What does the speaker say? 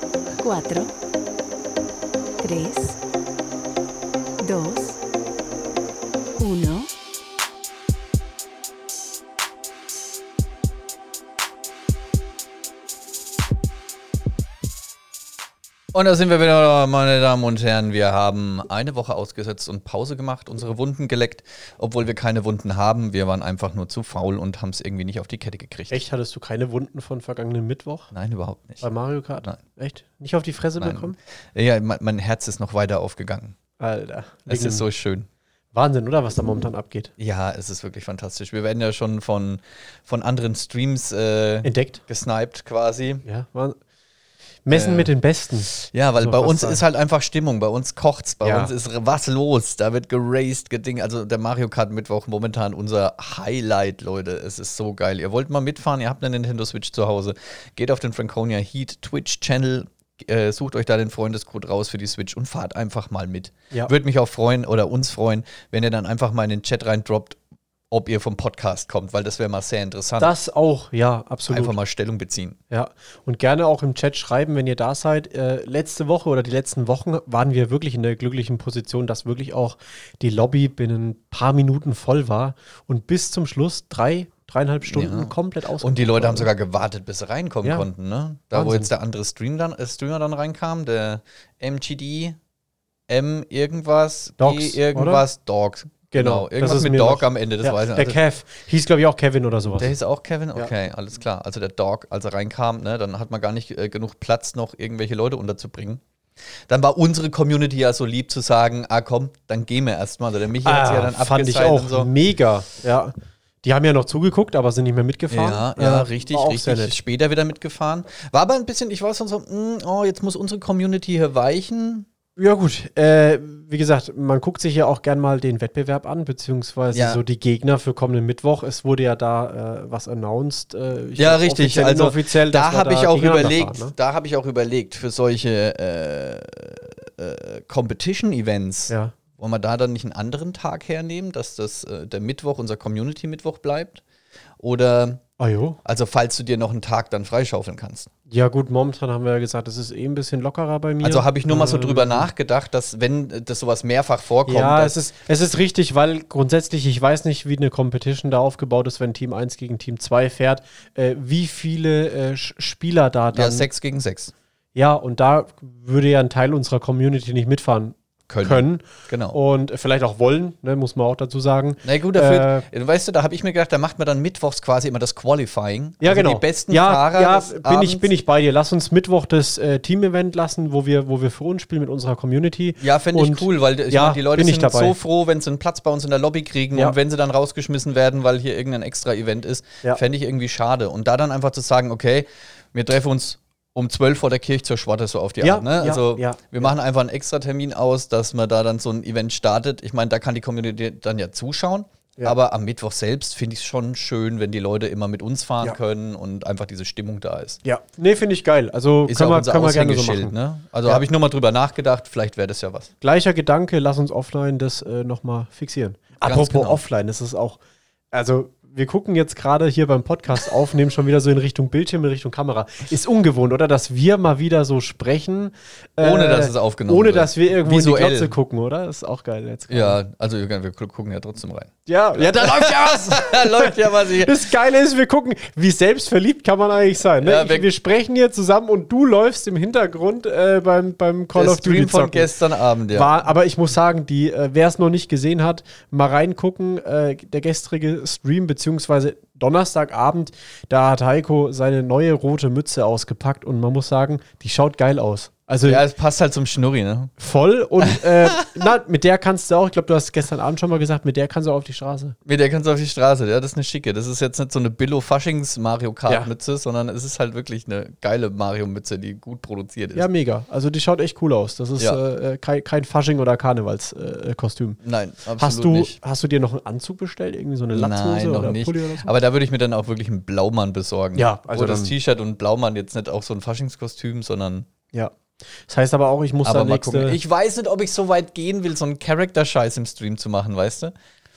3, 2, 1. Und da sind wir wieder, meine Damen und Herren. Wir haben eine Woche ausgesetzt und Pause gemacht, unsere Wunden geleckt, obwohl wir keine Wunden haben. Wir waren einfach nur zu faul und haben es irgendwie nicht auf die Kette gekriegt. Echt, hattest du keine Wunden von vergangenen Mittwoch Nein, überhaupt nicht. bei Mario Kart? Nein. Echt? Nicht auf die Fresse Nein. bekommen? Ja, mein, mein Herz ist noch weiter aufgegangen. Alter. Es Wegen ist dem so schön. Wahnsinn, oder? Was da momentan abgeht. Ja, es ist wirklich fantastisch. Wir werden ja schon von, von anderen Streams äh, Entdeckt? gesniped quasi. Ja, Wahnsinn. Messen Äh, mit den Besten. Ja, weil So, bei was uns da- ist halt einfach Stimmung, bei uns kocht's, bei Ja. uns ist was los, da wird geraced, geding. Also der Mario Kart Mittwoch momentan unser Highlight, Leute. Es ist so geil. Ihr wollt mal mitfahren, ihr habt eine Nintendo Switch zu Hause. Geht auf den Franconia Heat Twitch Channel, äh, sucht euch da den Freundescode raus für die Switch und fahrt einfach mal mit. Ja. Würde mich auch freuen oder uns freuen, wenn ihr dann einfach mal in den Chat reindroppt, ob ihr vom Podcast kommt, weil das wäre mal sehr interessant. Das auch, ja, absolut. einfach mal Stellung beziehen. Ja, und gerne auch im Chat schreiben, wenn ihr da seid. Äh, letzte Woche oder die letzten Wochen waren wir wirklich in der glücklichen Position, dass wirklich auch die Lobby binnen ein paar Minuten voll war und bis zum Schluss drei, dreieinhalb Stunden Ja. komplett aus. Und die Leute haben sogar gewartet, bis sie reinkommen Ja. konnten, ne? Da, wo Wahnsinn. jetzt der andere Stream dann, äh, Streamer dann reinkam, der MGD, M irgendwas, G Dogs, irgendwas, Dogs. Genau, das Irgendwas ist mit mir Dog noch- am Ende, das ja, weiß ich Der also, Kev hieß, glaube ich, auch Kevin oder sowas. Der hieß auch Kevin? Okay, alles klar. Also der Dog, als er reinkam, ne, dann hat man gar nicht äh, genug Platz, noch irgendwelche Leute unterzubringen. Dann war unsere Community ja so lieb zu sagen, ah komm, dann gehen wir erstmal. Also der Michi hat sich ja dann Ah, fand ich abgezeigt auch und so. mega. Ja, die haben ja noch zugeguckt, aber sind nicht mehr mitgefahren. Ja, ja, Äh, richtig, war auch Sehr richtig. nett. Später wieder mitgefahren. War aber ein bisschen, ich war schon so, mm, oh, jetzt muss unsere Community hier weichen. Ja gut, äh, wie gesagt, man guckt sich ja auch gern mal den Wettbewerb an, beziehungsweise Ja. so die Gegner für kommenden Mittwoch. Es wurde ja da äh, was announced. Äh, ich Ja, glaub, richtig. Offiziell, also inoffiziell, da dass wir habe ich auch gegeneinander überlegt, fahren, ne? da habe ich auch überlegt für solche äh, äh, Competition-Events. ne? Ja. Wollen wir da dann nicht einen anderen Tag hernehmen, dass das äh, der Mittwoch unser Community-Mittwoch bleibt? Oder Ah, jo. also falls du dir noch einen Tag dann freischaufeln kannst. Ja gut, momentan haben wir ja gesagt, es ist eh ein bisschen lockerer bei mir. Also habe ich nur mal so Ähm, drüber nachgedacht, dass wenn äh, das sowas mehrfach vorkommt, Ja, dass es ist, es ist richtig, weil grundsätzlich, ich weiß nicht, wie eine Competition da aufgebaut ist, wenn Team 1 gegen Team 2 fährt, äh, wie viele äh, Sch- Spieler da dann. ja, sechs gegen sechs Ja, und da würde ja ein Teil unserer Community nicht mitfahren können. können Genau. und vielleicht auch wollen, ne, muss man auch dazu sagen. Na Äh, gut, dafür, äh, weißt du, da habe ich mir gedacht, da macht man dann mittwochs quasi immer das Qualifying. Ja, also genau. Die besten ja, Fahrer. ja, des bin ich, Abends. bin ich bei dir. Lass uns Mittwoch das äh, Team-Event lassen, wo wir, wo wir für uns spielen mit unserer Community. Ja, fände ich Und- cool, weil ich ja, meine, die Leute bin ich sind dabei. so froh, wenn sie einen Platz bei uns in der Lobby kriegen Ja. und wenn sie dann rausgeschmissen werden, weil hier irgendein extra Event ist, Ja. fände ich irgendwie schade. Und da dann einfach zu sagen, okay, wir treffen uns um 12 vor der Kirche zur Schwarte, so auf die Ja, Art. Ne? ja, Also ja. wir machen einfach einen extra Termin aus, dass man da dann so ein Event startet. Ich meine, da kann die Community dann ja zuschauen. Ja. Aber am Mittwoch selbst finde ich es schon schön, wenn die Leute immer mit uns fahren Ja. können und einfach diese Stimmung da ist. Ja. Nee, finde ich geil. Also Ist können, ja auch wir, unser können wir gerne so Aushängeschild, machen. ne? Also Ja. habe ich nur mal drüber nachgedacht, vielleicht wäre das ja was. Gleicher Gedanke, lass uns offline das äh, nochmal fixieren. Ganz Apropos genau. offline, das ist auch. Also, wir gucken jetzt gerade hier beim Podcast aufnehmen, schon wieder so in Richtung Bildschirm, in Richtung Kamera. Ist ungewohnt, oder? Dass wir mal wieder so sprechen. äh, Ohne, dass es aufgenommen Ohne, wird. dass wir irgendwo in Visuell. die Glotze gucken, oder? Ist auch geil jetzt. gerade. Ja, also Jürgen, wir gucken ja trotzdem rein. Ja, ja, da läuft ja was. da läuft ja was hier. Das Geile ist, wir gucken, wie selbstverliebt kann man eigentlich sein. Ne? Ja, ich, wir- wir sprechen hier zusammen und du läufst im Hintergrund äh, beim, beim Call Der of Duty Stream von zocken. gestern Abend, ja. War, aber ich muss sagen, die, äh, wer es noch nicht gesehen hat, mal reingucken. Äh, der gestrige Stream beziehungsweise Donnerstagabend, da hat Heiko seine neue rote Mütze ausgepackt und man muss sagen, die schaut geil aus. Also Ja, es passt halt zum Schnurri, ne? voll und äh, na, mit der kannst du auch, ich glaube, du hast gestern Abend schon mal gesagt, mit der kannst du auch auf die Straße. Mit der kannst du auf die Straße, ja, das ist eine schicke. Das ist jetzt nicht so eine Ja. Billo-Faschings-Mario-Kart-Mütze, sondern es ist halt wirklich eine geile Mario-Mütze, die gut produziert ist. Ja, mega. Also die schaut echt cool aus. Das ist Ja. äh, äh, kein, kein Fasching oder Karnevalskostüm. Äh, Kostüm. Nein, absolut hast, du, nicht. hast du dir noch einen Anzug bestellt? Irgendwie so eine Latzhose Nein, oder noch einen nicht. Pulli oder so? Aber da würde ich mir dann auch wirklich einen Blaumann besorgen. Ja, also also das dann- T-Shirt und Blaumann jetzt nicht auch so ein Faschingskostüm, sondern Ja. Das heißt aber auch, ich muss Aber dann mal nächste. gucken. Ich weiß nicht, ob ich so weit gehen will, so einen Charakter-Scheiß im Stream zu machen, weißt du?